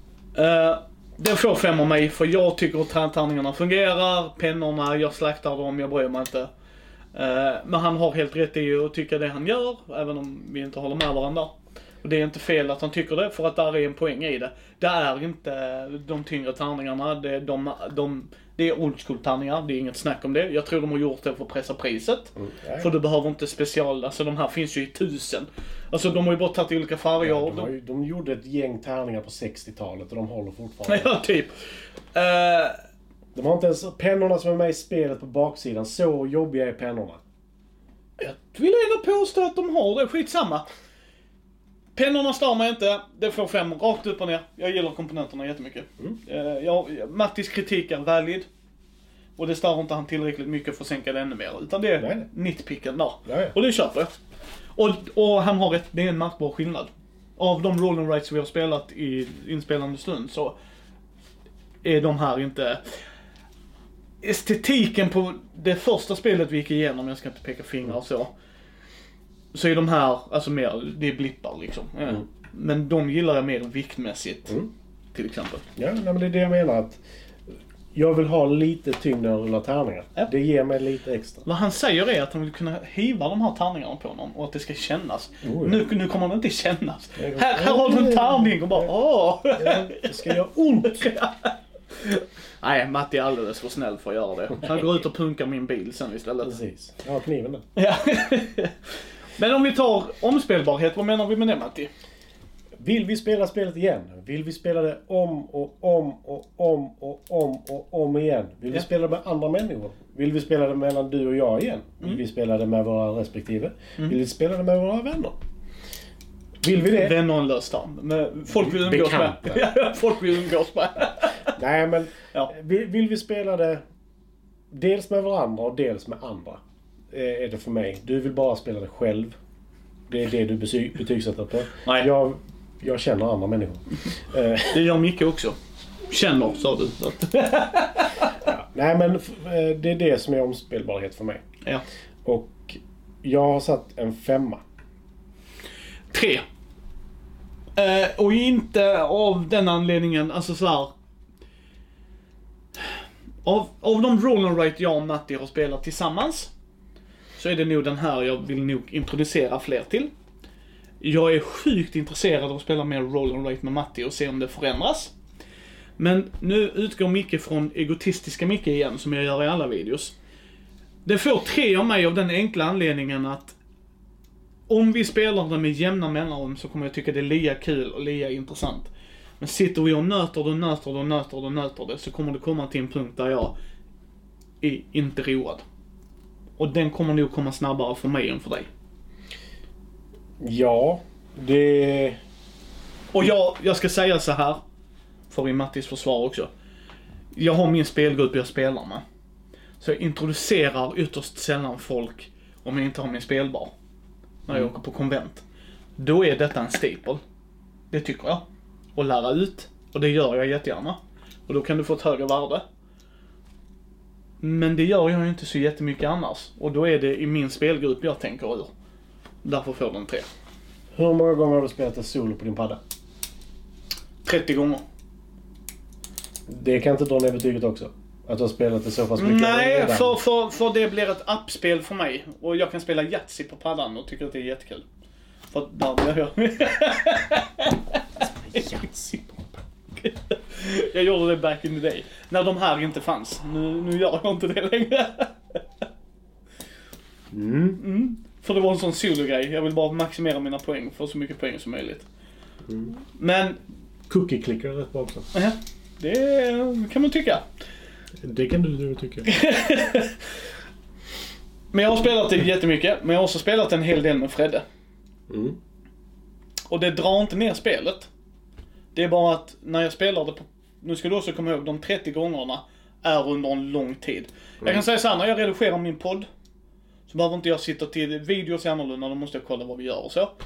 Uh, den får fem av mig för jag tycker att tärningarna fungerar. Pennorna, jag slaktar dem, jag bryr mig inte. Eh, men han har helt rätt i att tycka det han gör, även om vi inte håller med varandra. Och det är inte fel att han tycker det, för att där är en poäng i det. Det är inte de tyngre tärningarna, det är, de, de, det är old school tärningar, det är inget snack om det. Jag tror de har gjort det för att pressa priset. Mm. För du behöver inte special, alltså de här finns ju i tusen. Alltså de har ju bara tagit olika färger. Ja, de, ju, de gjorde ett gäng tärningar på 60-talet och de håller fortfarande. ja, typ. Eh, De har inte ens pennorna som är med i spelet på baksidan. Så jobbiga är pennorna. jag vill ändå påstå att de har det, skitsamma. Pennorna stör mig inte, det får fem rakt upp och ner. Jag gillar komponenterna jättemycket. Mm. Eh, jag, Mattis kritik är valid. Och det stör inte han tillräckligt mycket för att sänka det ännu mer. Utan det är Nej, nej. nitpicken där. Ja. Och det köper jag. Och, och han har rätt, det är en märkbar skillnad. Av de roll and rights vi har spelat i inspelande stund så är de här inte... Estetiken på det första spelet vi gick igenom, jag ska inte peka fingrar och så. Så är de här, alltså mer, det är blippar liksom. Ja. Mm. Men de gillar jag mer viktmässigt. Mm. Till exempel. Ja, nej, men det är det jag menar. att Jag vill ha lite tyngd när jag rullar tärningar. Ja. Det ger mig lite extra. Vad han säger är att han vill kunna hiva de här tärningarna på någon och att det ska kännas. Oh, ja. nu, nu kommer det inte kännas. Nej, Här, här har du en tärning och bara åh! Ja, det ska göra ont. Nej, Matti är alldeles för snäll för att göra det. Han går ut och punkar min bil sen istället. Precis. Jag har kniven där. Ja. Men om vi tar omspelbarhet, vad menar vi med det Matti? Vill vi spela spelet igen? Vill vi spela det om och om och om och om och om igen? Vill vi Ja. spela det med andra människor? Vill vi spela det mellan du och jag igen? Vill vi spela det med våra respektive? Vill vi spela det med våra vänner? Vill vi det? Vänner är en lös term. Folk vill umgås med. Folk vill umgås med. Nej, men Ja. vill, vill vi spela det dels med varandra och dels med andra? Eh, Är det för mig. Du vill bara spela det själv. Det är det du betygsätter på. Nej. Jag, jag känner andra människor. Eh, Det gör Micke också. Känner, sa du. Att- Nej, men eh, det är det som är omspelbarhet för mig. Ja. Och jag har satt en femma. Tre. Eh, och inte av den anledningen, alltså så här. Av, av de roll and write jag och Matti har spelat tillsammans. Så är det nog den här jag vill nog introducera fler till. Jag är sjukt intresserad av att spela mer roll and write med Matti och se om det förändras. Men nu utgår Micke från egotistiska Micke igen, som jag gör i alla videos. Det får tre av mig av den enkla anledningen att om vi spelar det med jämna mellanrum så kommer jag tycka det är lika kul och lika intressant. Men sitter vi och nöter det och nöter det och nöter det och nöter det så kommer det komma till en punkt där jag är inte road. Och den kommer nog komma snabbare för mig än för dig. Ja, det... Och jag, jag ska säga så här för i Mattis försvar också. Jag har min spelgrupp jag spelar med. Så jag introducerar ytterst sällan folk om jag inte har min spelbar. När jag åker på konvent. Då är detta en staple. Det tycker jag. Och lära ut. Och det gör jag jättegärna. Och då kan du få ett högre värde. Men det gör jag ju inte så jättemycket annars. Och då är det i min spelgrupp jag tänker ur. Därför får den tre. Hur många gånger har du spelat ett solo på din padda? 30 gånger. Det kan inte dra ner betyget också? Att du har spelat det så pass mycket Nej, för, för, för det blir ett appspel för mig. Och jag kan spela Yatzy på paddan och tycker att det är jättekul. För där blir jag... jag gjorde det back in the day. När de här inte fanns. Nu, nu gör jag inte det längre. Mm. För det var en sån solo-grej. Jag vill bara maximera mina poäng. Få så mycket poäng som möjligt. Men, Cookie clicker är rätt bra också. ja, det kan man tycka. Det kan du nu tycka. Men jag har spelat det jättemycket. Men jag har också spelat en hel del med Fredde. Mm. Och det drar inte ner spelet. Det är bara att när jag spelar det på, nu ska du också komma ihåg, de 30 gångerna är under en lång tid. Jag kan säga såhär, när jag redigerar min podd, så behöver inte jag sitta till, videos är annorlunda, då måste jag kolla vad vi gör och så.